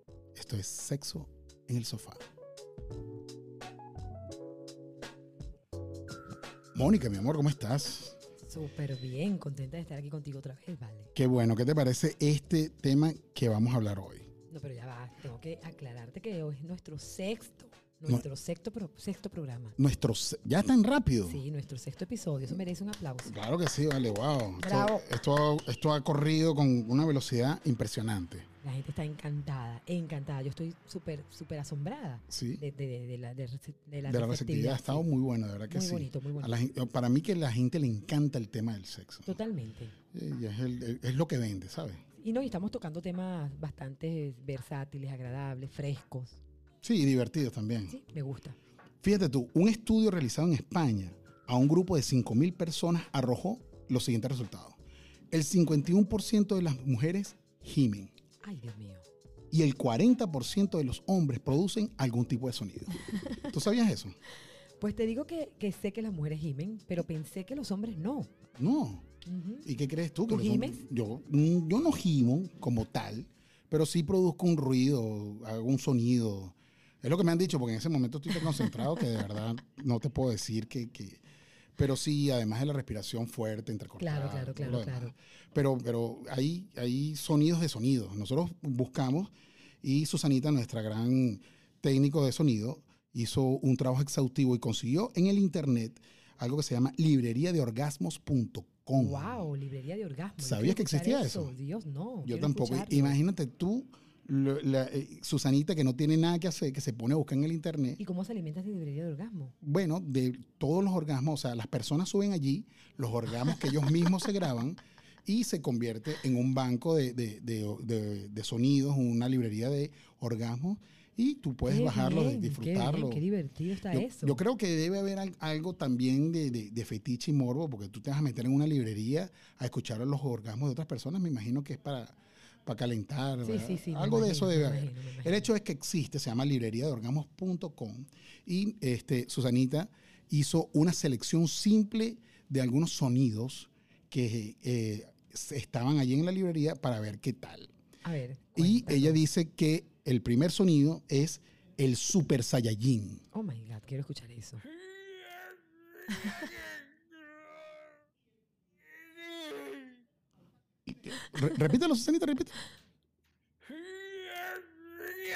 Esto es Sexo en el Sofá. Mónica, mi amor, ¿cómo estás? Súper bien, contenta de estar aquí contigo otra vez, vale. Qué bueno, ¿qué te parece este tema que vamos a hablar hoy? No, pero ya va, tengo que aclararte que hoy es nuestro sexto, nuestro sexto, pro- sexto programa. Nuestro, se- ya tan rápido. Sí, nuestro sexto episodio, eso merece un aplauso. Claro que sí, vale, wow. Esto- Bravo. Esto, esto, ha corrido con una velocidad impresionante. La gente está encantada, encantada. Yo estoy súper, súper asombrada Sí. de, de- de- de la, de rece- de la de la receptividad ha receptividad, estado sí. muy bueno, de verdad que Muy sí. bonito, muy A bonito. la gen- para mí que a la gente le encanta el tema del sexo. Totalmente. Eh, y es, el- el- es lo que vende, ¿sabes? Y no, y estamos tocando temas bastante versátiles, agradables, frescos. Sí, y divertido también. Sí, me gusta. Fíjate tú, un estudio realizado en España a un grupo de 5.000 personas arrojó los siguientes resultados. El 51% de las mujeres gimen Ay, Dios mío. y el 40% de los hombres producen algún tipo de sonido. ¿Tú sabías eso? Pues te digo que, que sé que las mujeres gimen, pero pensé que los hombres no. No. Ujú. ¿Y qué crees tú? ¿Tú Que son- gimes? Yo, mm, yo no gimo como tal, pero sí produzco un ruido, hago un sonido. Es lo que me han dicho, porque en ese momento estoy tan concentrado que de verdad no te puedo decir que... que- pero sí, además de la respiración fuerte, entrecortada. Claro, claro, todo claro, lo demás. claro. Pero, pero hay, hay sonidos de sonidos. Nosotros buscamos y Susanita, nuestra gran técnico de sonido, hizo un trabajo exhaustivo y consiguió en el internet algo que se llama librería de orgasmos.com. Wow, librería de orgasmo. Yo ¿Sabías quiero que escuchar existía eso? Dios, no. Yo quiero tampoco. escucharlo. Imagínate tú, lo- la, eh, Susanita, que no tiene nada que hacer, que se pone a buscar en el internet. ¿Y cómo se alimenta esa librería de orgasmo? Bueno, de todos los orgasmos, o sea, las personas suben allí los orgasmos que ellos mismos se graban y se convierte en un banco de, de- de- de- de sonidos, una librería de orgasmos y tú puedes Qué bajarlo, bien, qué disfrutarlo. bien, Qué, divertido está yo, eso. yo creo que debe haber al- algo también de, de- de fetiche y morbo, porque tú te vas a meter en una librería a escuchar los orgasmos de otras personas, me imagino que es para, para calentar. Sí, ¿verdad? sí, sí, me algo de eso imagino, debe me haber. imagino, me El imagino. hecho es que existe, se llama librería de orgasmos.com y este, Susanita hizo una selección simple de algunos sonidos que eh, se- estaban allí en la librería para ver qué tal. A ver. Y cuéntalo. ella dice que el primer sonido es el Super Saiyajin. Oh my God, quiero escuchar eso. Re- repítelo, Susanita, repítelo.